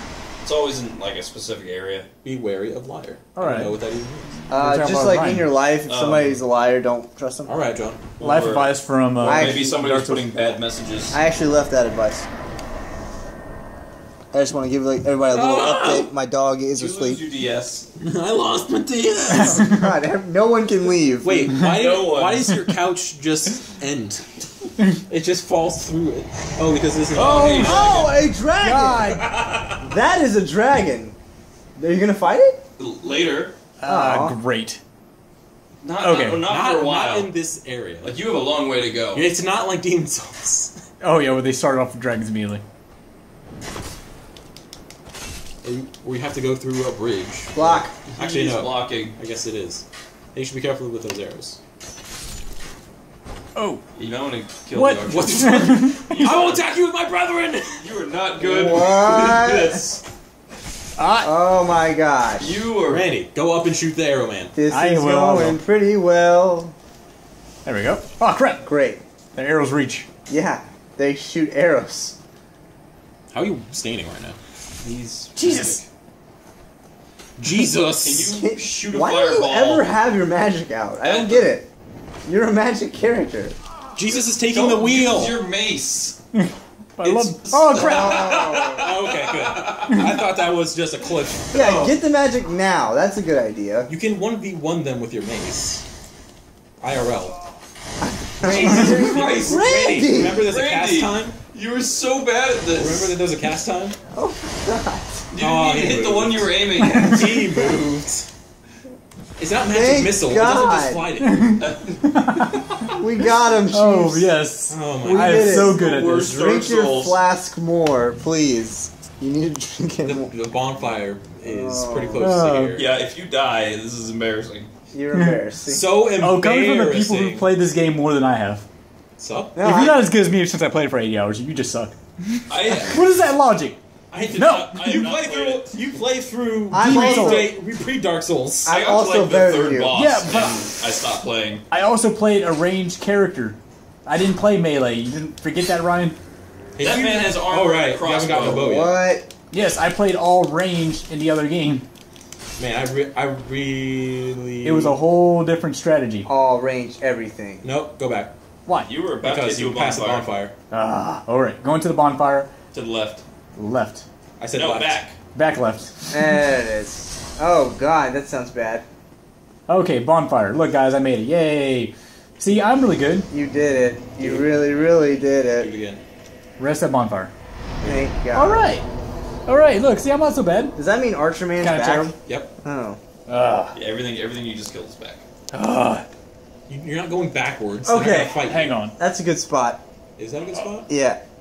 It's always in like a specific area. Be wary of liar. All I don't right. know what that even means. Uh, We're talking just about like lying. in your life, if Um, somebody's a liar, don't trust them. All right, John. Life Or- advice from. Uh, Maybe somebody's Dark Souls. putting bad messages. I actually left that advice. I just want to give like everybody a little Ah! update. My dog is you lose asleep. your DS. I lost my DS. God, no one can leave. Wait, why, No one. why does your couch just end? it just falls through it. Oh, because this is. Oh, Oh, a dragon! that is a dragon. Are you gonna fight it? Later. Ah, Aw. great. Not, Okay. not, not, not, for a while. not in this area. like you have a long way to go. it's not like Demon's Souls. Oh yeah, well they started off with dragons immediately. We have to go through a bridge. Block. Actually, He's no. blocking. I guess it is. You should be careful with those arrows. Oh. You know when to kill What? the archer. What's You I will are- attack you with my brethren! You are not good. What? at this. Ah. Oh my gosh. You are. Randy, go up and shoot the arrow man. This I is will, I going pretty well. There we go. Oh crap! Great. The arrows reach. Yeah, they shoot arrows. How are you standing right now? He's Jesus. Jesus! Can you shoot a Why fireball? do you ever have your magic out? I don't get it. You're a magic character. Jesus is taking Don't the wheel! Use your mace. I love. Oh crap! Oh. okay, good. I thought that was just a clip. Yeah, Oh. get the magic now. That's a good idea. You can 1v1 them with your mace. IRL. Jesus Christ, Randy! Remember there's a cast time? You were so bad at this. Remember that there's a cast time? Oh God! Oh, you didn't Oh, even he hit the one you were aiming at. he moved. It's not magic Thank missile. God. It doesn't just slide it. We got him, oh, Chiefs. Oh yes. Oh We my I am so good at Worst this. Dark Drink your Souls. flask more, please. You need to drink it more. The, the bonfire is Oh. pretty close Oh. to here. Yeah, if you die, this is embarrassing. You're embarrassing. So embarrassing. Oh, coming from the people who played this game more than I have. So? No, if you're not as good as me since I played it for 80 hours, you just suck. I What is that logic? I did No. not. I have You not play played through. You play through. I'm pre- also- day- pre Dark Souls. I'm I got to, also like, the better than third you. boss, Yeah, but- and I stopped playing. I also played a ranged character. I didn't play melee. You didn't forget that, Ryan? Hey, That you- man has armor Oh right, and you haven't gotten the crossbow. bow yet. What? Yes, I played all ranged in the other game. Man, I, re- I really. It was a whole different strategy. All range, everything. Nope, go back Why? You were about because to you to a passed the bonfire. bonfire. Ah, all right. Going to the bonfire. To the left. Left. I said No, left. back. Back left. There it is. Oh god, that sounds bad. Okay, bonfire. Look, guys, I made it. Yay! See, I'm really good. You did it. You really, really did it. Do it it. again. Rest at bonfire. Thank God. All right. All right. Look, see, I'm not so bad. Does that mean Archer Man's Kinda back? terrible. Yep. Oh. Ah. Yeah, everything, everything you just killed is back. Ah. You- You're not going backwards. Okay, gonna fight you. Hang on. That's a good spot. Is that a good spot? Yeah.